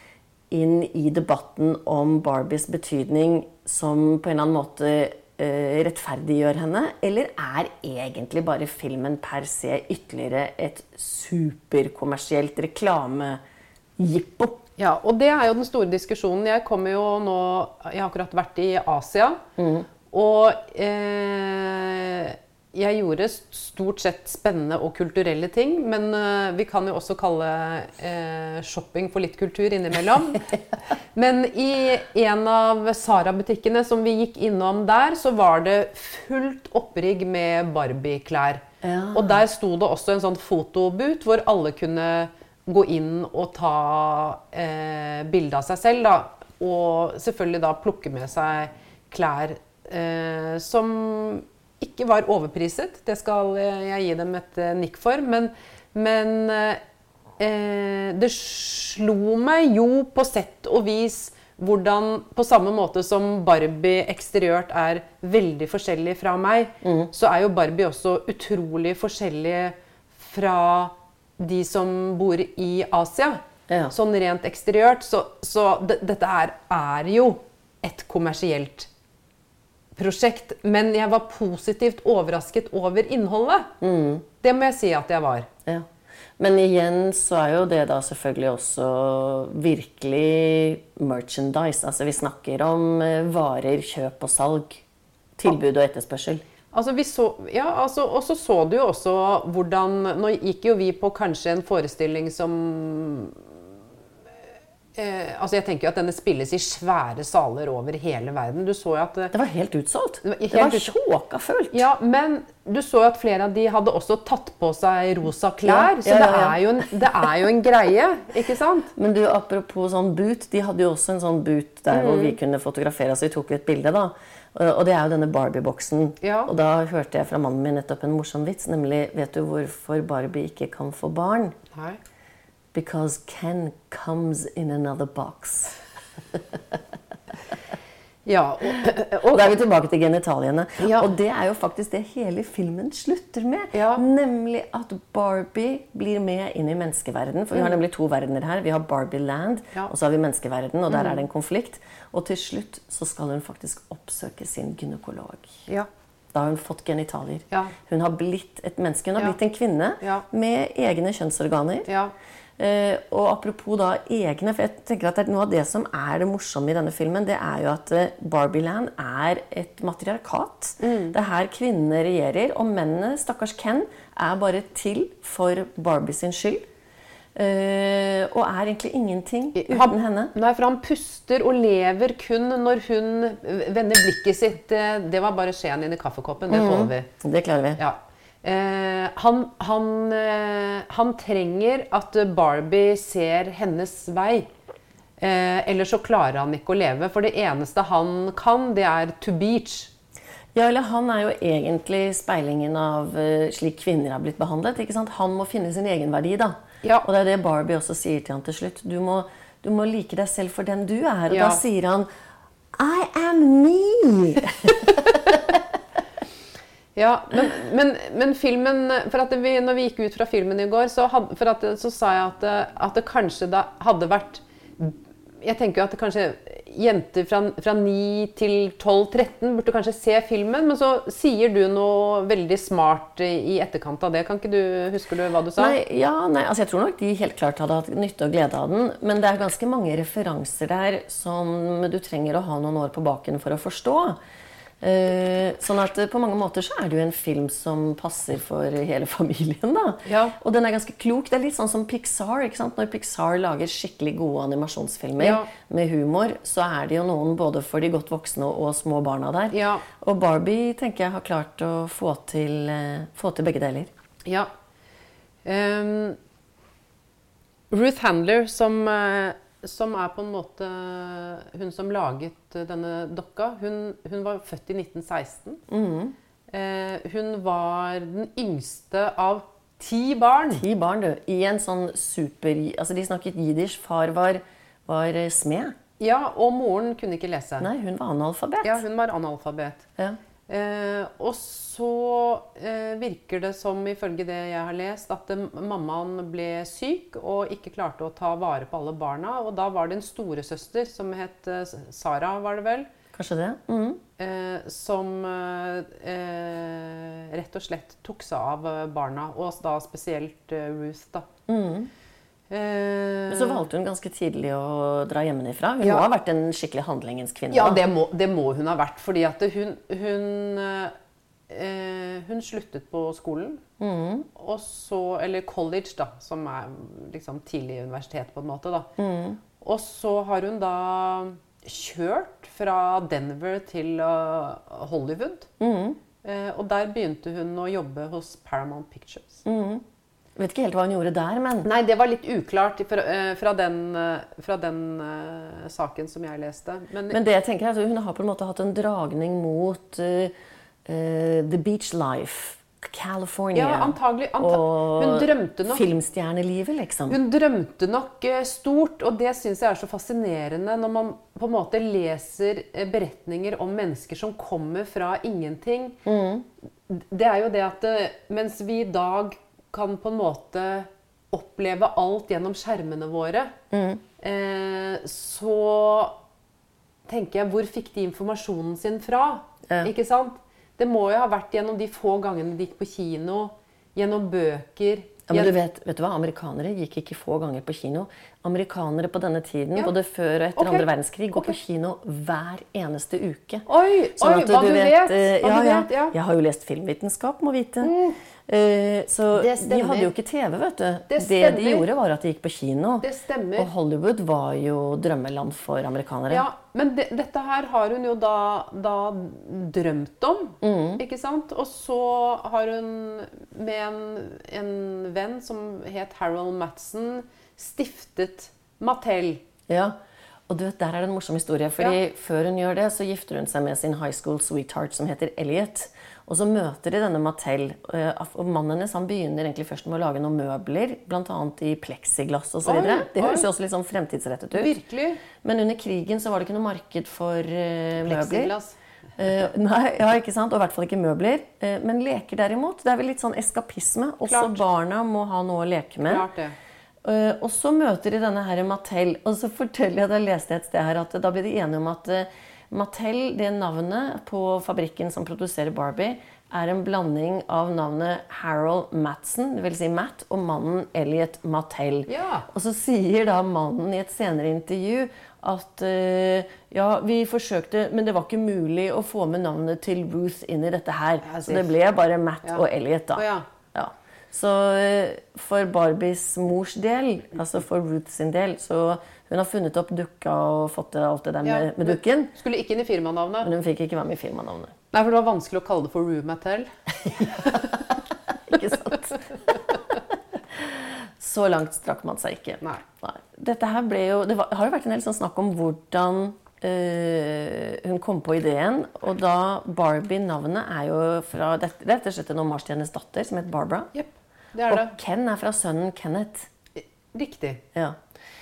inn i debatten om Barbies betydning som på en eller annen måte rettferdiggjør henne? Eller er egentlig bare filmen per se ytterligere et superkommersielt reklamejippo? Ja, og det er jo den store diskusjonen. Jeg kommer jo nå Jeg har akkurat vært i Asia. Og eh, jeg gjorde stort sett spennende og kulturelle ting. Men uh, vi kan jo også kalle uh, shopping for litt kultur innimellom. men i en av Sara-butikkene som vi gikk innom der, så var det fullt opprigg med Barbie-klær. Ja. Og der sto det også en sånn fotobut hvor alle kunne gå inn og ta uh, bilde av seg selv. Da, og selvfølgelig da plukke med seg klær som ikke var overpriset. Det skal eh, jeg gi dem et eh, nikk for. Men, men eh, det slo meg jo på sett og vis hvordan på samme måte som Barbie eksteriørt er veldig forskjellig fra meg, så er jo Barbie også utrolig forskjellig fra de som bor i Asia. Ja. Sånn rent eksteriørt. Så, så dette er, er jo et kommersielt prosjekt. Men jeg var positivt overrasket over innholdet. Det må jeg si at jeg var. Ja. Men igjen så er jo det da selvfølgelig også virkelig merchandise. Altså vi snakker om eh, varer, kjøp og salg. Tilbud og etterspørsel. Altså, vi så, ja, altså, og så så du jo også hvordan Nå gikk jo vi på kanskje en forestilling som eh, altså Jeg tenker jo at denne spilles i svære saler over hele verden. Du så jo at eh, Det var helt utsolgt. Det var Det var tjåka fullt. Ja, men du så jo at flere av de hadde også tatt på seg rosa klær. Ja, Så ja, det ja, det, er, jo en, det er jo en greie, ikke sant? Men du, apropos sånn boot, de hadde jo også en sånn boot der hvor vi kunne fotografere oss. Vi tok et bilde, da. Og det er jo denne Barbie-boksen. Ja. Og da hørte jeg fra mannen min nettopp en morsom vits, nemlig Vet du hvorfor Barbie ikke kan få barn? Nei. Because Ken comes in another box. Ja, og, Og da er vi tilbake til genitaliene. Ja. Og det er jo faktisk det hele filmen slutter med. Ja. Nemlig at Barbie blir med inn i menneskeverden. For vi har nemlig to verdener her. Vi har Barbie-land, Mm. Ja. Mm. og så har vi menneskeverden. Og der er det en konflikt. Og til slutt så skal hun faktisk oppsøke sin gynekolog. ja. Da har hun fått genitalier. Ja. Hun har blitt et menneske. Hun har blitt en kvinne med egne kjønnsorganer. Eh, og apropos da egne, for jeg tenker at noe av det som er det morsomme i denne filmen, det er jo at eh, Barbieland er et matriarkat. Det er her kvinnene regjerer, og mennene, stakkars Ken, er bare til for Barbie sin skyld. Uh, og er egentlig ingenting uten Han- henne. Nei, for han puster og lever kun når hun vender blikket sitt. Det, det var bare skjeen inn i kaffekoppen. Det tåler vi. Det klarer vi. Ja. Eh, han, han, eh, han trenger at Barbie ser hennes vei. Eh, ellers så klarer han ikke å leve. For det eneste han kan, det er to beach. Ja, eller Han er jo egentlig speilingen av eh, slik kvinner har blitt behandlet. ikke sant? Han må finne sin egenverdi, da. Ja. Og det er det Barbie også sier til han til slutt. Du må, du må like deg selv for den du er. Og Ja. da sier han I am me! Ja, men, men, men filmen for at vi, Når vi gikk ut fra filmen i går, så, had, at, så sa jeg at, at det kanskje da hadde vært Jeg tenker jo at kanskje jenter fra, fra 9 til 12-13 burde kanskje se filmen, men så sier du noe veldig smart i etterkant av det. Kan ikke du, Husker du hva du sa? Nei, ja, nei, altså Jeg tror nok de helt klart hadde hatt nytte og glede av den. Men det er ganske mange referanser der som du trenger å ha noen år på baken for å forstå. Eh, sånn at eh, på mange måter så er det jo en film som passer for hele familien. da. Ja. Og den er ganske klok. Det er litt sånn som Pixar. ikke sant? Når Pixar lager skikkelig gode animasjonsfilmer Ja. med humor, så er det jo noen både for de godt voksne og små barna der. Ja. Og Barbie tenker jeg har klart å få til, eh, få til begge deler. Ja. Um, Ruth Handler, som, som er på en måte hun som laget eh, denne dokka, hun, hun var født i 1916. Eh, hun var den yngste av ti barn. Ti barn, du. I en sånn super... Altså, de snakket jiddisch. Far var, var eh, smed. Ja, og moren kunne ikke lese. Nei, hun var analfabet. Ja, hun var analfabet. Ja. Eh, og så eh, virker det som, ifølge det jeg har lest, at det, mammaen ble syk og ikke klarte å ta vare på alle barna. Og da var det en storesøster som het eh, Sara, var det vel, Kanskje det? Mm. eh, som eh, rett og slett tok seg av barna. Og da spesielt eh, Ruth, da. Mhm. Eh, Men så valgte hun ganske tidlig å dra hjemmefra. Hun Ja. må ha vært en skikkelig handlingens kvinne. Ja, det må, det må hun ha vært. Fordi at hun Hun, øh, hun sluttet på skolen. Mm. Og så Eller college, da, som er liksom tidlig universitet, på en måte. da. Mm. Og så har hun da kjørt fra Denver til Hollywood. Mm. Og der begynte hun å jobbe hos Paramount Pictures. Mhm. Vet ikke helt hva hun gjorde der, men Nei, det var litt uklart fra, eh, fra den, eh, fra den uh, saken som jeg leste. Men, Men det jeg tenker er at hun har på en måte hatt en dragning mot uh, uh, the beach life. California. ja, antagelig. Anta og nok filmstjernelivet, liksom. Hun drømte nok stort, og det syns jeg er så fascinerende når man på en måte leser beretninger om mennesker som kommer fra ingenting. Det er jo det at mens vi i dag kan på en måte oppleve alt gjennom skjermene våre, eh, så tenker jeg hvor fikk de informasjonen sin fra? Ja. Ikke sant? Det må jo ha vært gjennom de få gangene de gikk på kino, gjennom bøker. Ja, men du vet, vet du hva? Amerikanere gikk ikke få ganger på kino. Amerikanere på denne tiden, Ja. både før og etter okay. andre verdenskrig, går okay. på kino hver eneste uke. Oi, Sånn oi at hva du vet! vet Hva ja, du ja. vet, ja. Mm. Jeg har jo lest filmvitenskap, må vite. Eh, så de hadde jo ikke TV, vet du. Det Det, de gjorde, var at de gikk på kino. Det stemmer. Og Hollywood var jo drømmeland for amerikanere. Ja, men de, dette her har hun jo da, da drømt om, Mm. ikke sant? Og så har hun med en, en venn som het Harold Madsen, stiftet Mattel. Ja. Og du vet, Der er det en morsom historie. fordi Før hun gjør det, så gifter hun seg med sin high school sweetheart som heter Elliot. Og så møter de denne Mattel. eh, Og mannen hennes han begynner egentlig først med å lage noen møbler, bl.a. i pleksiglass osv. Det høres jo også litt sånn fremtidsrettet ut. Virkelig. Men under krigen så var det ikke noe marked for uh, møbler. Eh, nei, ja, ikke sant? Og i hvert fall ikke møbler. Uh, men leker derimot, det er vel litt sånn eskapisme. Også Klart. barna må ha noe å leke med. Klart det. Eh, og så møter de denne her Mattel, og så forteller jeg, leste jeg et sted her, at da ble de enige om at eh, Mattel, det navnet på fabrikken som produserer Barbie, er en blanding av navnet Harold Madsen, vil si Matt, og mannen Elliot Mattel. Ja. Og så sier da mannen i et senere intervju at uh, ja, vi forsøkte, men det var ikke mulig å få med navnet til Ruth inn i dette her. Ja, Så det ble bare Matt Ja. og Elliot, da. Ja. Så eh, for Barbies mors del, altså for Ruth sin del, så hun har funnet opp dukka og fått til alt det der med, med dukken. Skulle ikke inn i firmanavnet. Men hun fikk ikke være med i firmanavnet. Nei, for det var vanskelig å kalle det for Roomatel. Ikke sant? Så langt strakk man seg ikke. Nei. Dette her ble jo, Det var, har jo vært en del sånn snakk om hvordan eh, hun kom på ideen. Og da Barbie-navnet er jo fra dette, Det rett og slett en omasj til hennes datter, som het Barbara. Jepp. Det det. Og Ken er fra sønnen Kenneth. Riktig. Ja.